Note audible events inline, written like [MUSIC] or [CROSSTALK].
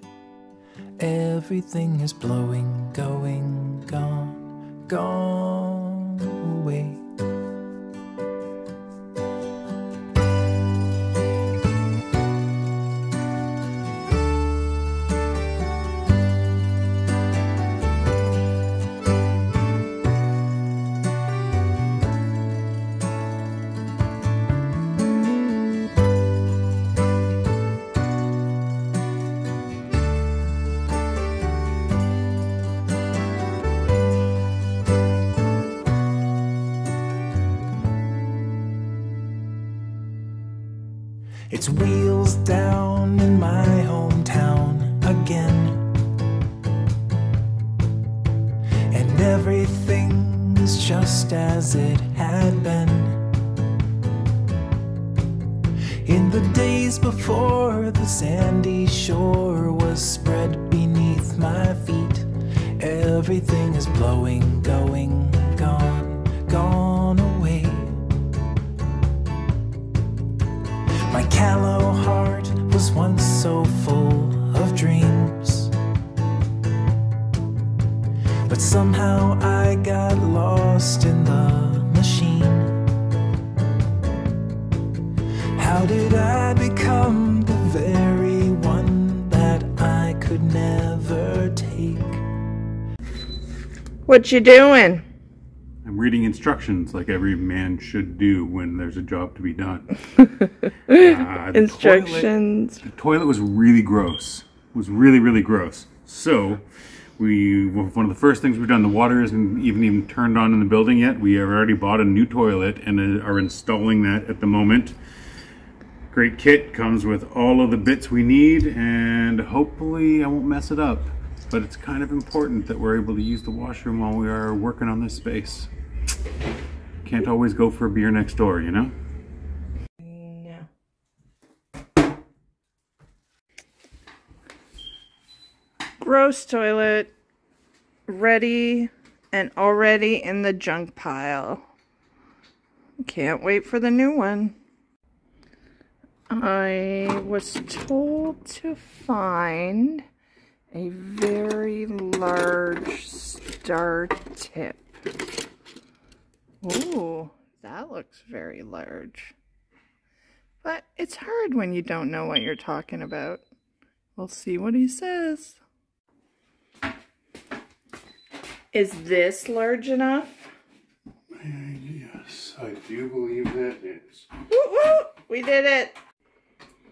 Everything is blowing, going, gone, gone away. Everything is just as it had been. In the days before the sandy shore was spread beneath my feet, everything is blowing, going, gone, gone away. My callow heart was once so full of dreams. But somehow I got lost in the machine. How did I become the very one that I could never take? What you doing? I'm reading instructions like every man should do when there's a job to be done. [LAUGHS] Uh, the Instructions. Toilet, the toilet was really gross. It was really, really gross. So, we one of the first things we've done. The water isn't even even turned on in the building yet. We have already bought a new toilet and are installing that at the moment. Great kit comes with all of the bits we need, and hopefully I won't mess it up. But it's kind of important that we're able to use the washroom while we are working on this space. Can't always go for a beer next door, you know? Gross toilet. Ready and already in the junk pile. Can't wait for the new one. I was told to find a very large star tip. Ooh, that looks very large. But it's hard when you don't know what you're talking about. We'll see what he says. Is this large enough? Yes, I do believe that is. Woo woo! We did it!